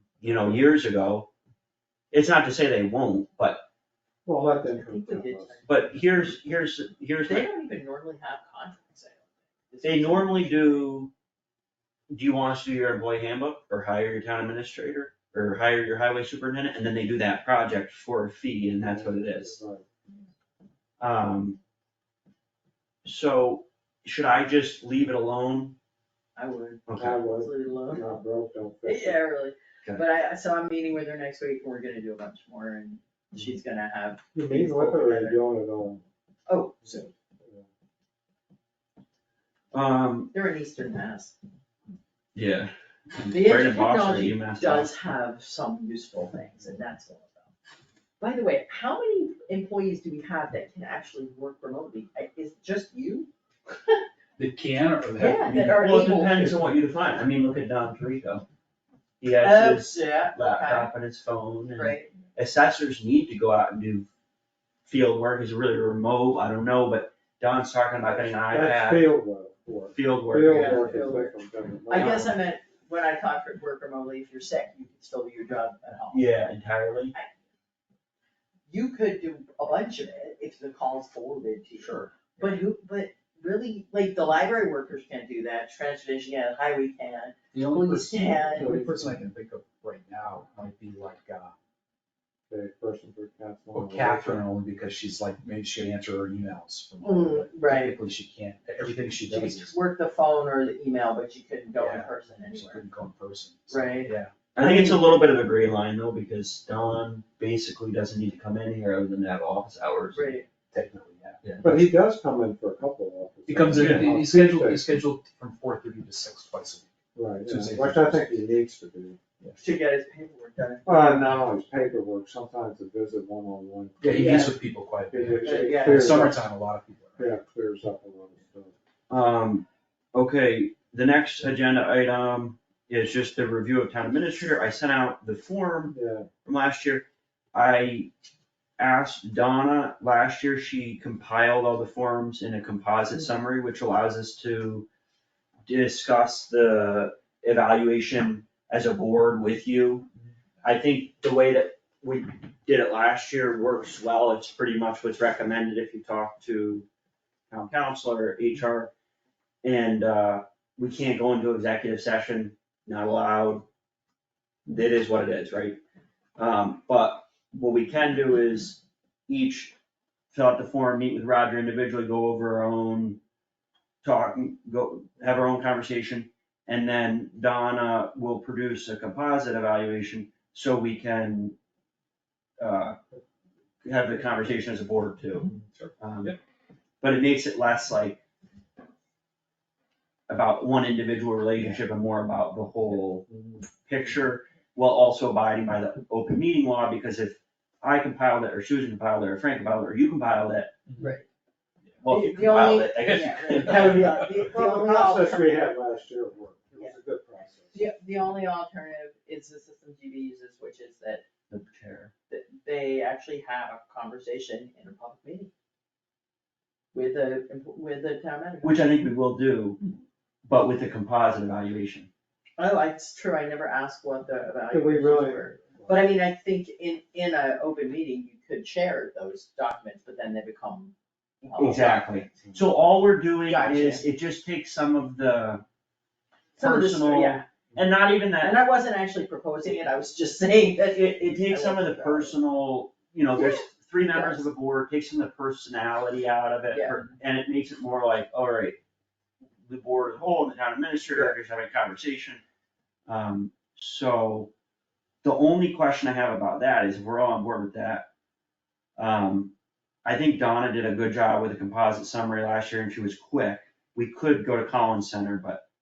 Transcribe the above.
you know, years ago. It's not to say they won't, but, Well, let them. I think we did. but here's, here's, here's, They the- don't even normally have contracts, I don't think. they normally do, do you want us to do your employee handbook, or hire your town administrator, or hire your highway superintendent, and then they do that project for a fee, and that's what it is. Um, so should I just leave it alone? I would, I Okay, was, leave it alone. not broke, don't fix Yeah, it. really, Okay. but I, so I'm meeting with her next week, and we're gonna do a bunch more, and she's gonna have, You mean, what are they doing at all? oh, so, um, they're in Eastern Mass. yeah. The Right in Boston, technology you messed up. does have some useful things, and that's all about. By the way, how many employees do we have that can actually work remotely? I- Is it just you? That can or that. Yeah, that are Well, it able depends to. on what you define. I mean, look at Don Perico. He Oh, has his yeah, laptop and his phone and Right, assessors need to go out and do field work. Is really remote. I don't know, but Don's talking about getting an That's iPad, field work, work. field Field work. work is Field work. different than. I guess I meant, when I talk for work remotely, if you're sick, you can still do your job at home. Yeah, entirely. You could do a bunch of it if the call's forwarded to you. Sure. But who, but really, like, the library workers can't do that, transportation, yeah, highway can, The only police person, can. the only person I can think of right now might be like, uh, The person for council. well, Catherine, only because she's like, maybe she'll answer her emails from. Mm, right. Technically, she can't, everything she She does could is, work the phone or the email, but she couldn't go in Yeah. person she anywhere. couldn't go in person. so, Right. Yeah, I think it's a little bit of a gray line though, because Don basically doesn't need to come in here other than to have office hours. Right. technically, yeah. But he does come in for a couple of hours. He comes Yeah. in, he- he's scheduled, he's scheduled from four thirty to six twice Right, yeah, Tuesday, which I think he needs to do. a week. To get his paperwork done. Well, not always paperwork, sometimes a visit one-on-one. Yeah, he meets with people quite a It- it- bit. it Yeah. In the clears up- summertime, a lot of people. are- Yeah, clears up a lot of stuff. Um, okay, the next agenda item is just the review of town administrator. I sent out the form Yeah, from last year. I asked Donna last year, she compiled all the forms in a composite summary, which allows us to discuss the evaluation as a board with you. I think the way that we did it last year works well. It's pretty much what's recommended if you talk to town counselor, HR. And uh, we can't go into executive session, not allowed. It is what it is, right? Um, but what we can do is each fill out the form, meet with Roger individually, go over our own talk, go, have our own conversation, and then Donna will produce a composite evaluation so we can uh, have the conversation as a board too. Sure. Um, Yep. But it makes it less like about one individual relationship and more about the whole Mm-hmm. picture while also abiding by the open meeting law, because if I compiled it, or Susan compiled it, or Frank compiled it, or you compiled it. Right. Well, if you The- the only- compiled it, I guess. yeah, you right. compiled it. Yeah, the- the well, the only process we alternative- had last year worked, it was a good process. Yeah, the only alternative is the system GB uses, which is that, The chair. that they actually have a conversation in a public meeting. With a, with a town manager. Which I think we will do, but with a composite evaluation. Oh, it's true, I never asked what the Did we evaluations really? were. But I mean, I think in, in a open meeting, you could share those documents, but then they become. public Exactly. So all we're doing Gotcha. is, it just takes some of the Some of this- personal, yeah. and not even that, And I wasn't actually proposing it, I was just saying that. It, it takes some of I the like that. personal, you know, there's Yeah. three members of the board, takes some of the personality out of it, Yeah. or- and it makes it more like, all right, the board as a whole and the town administrator are just having a conversation. Um, so the only question I have about that is if we're all on board with that. Um, I think Donna did a good job with a composite summary last year and she was quick. We could go to Collins Center, but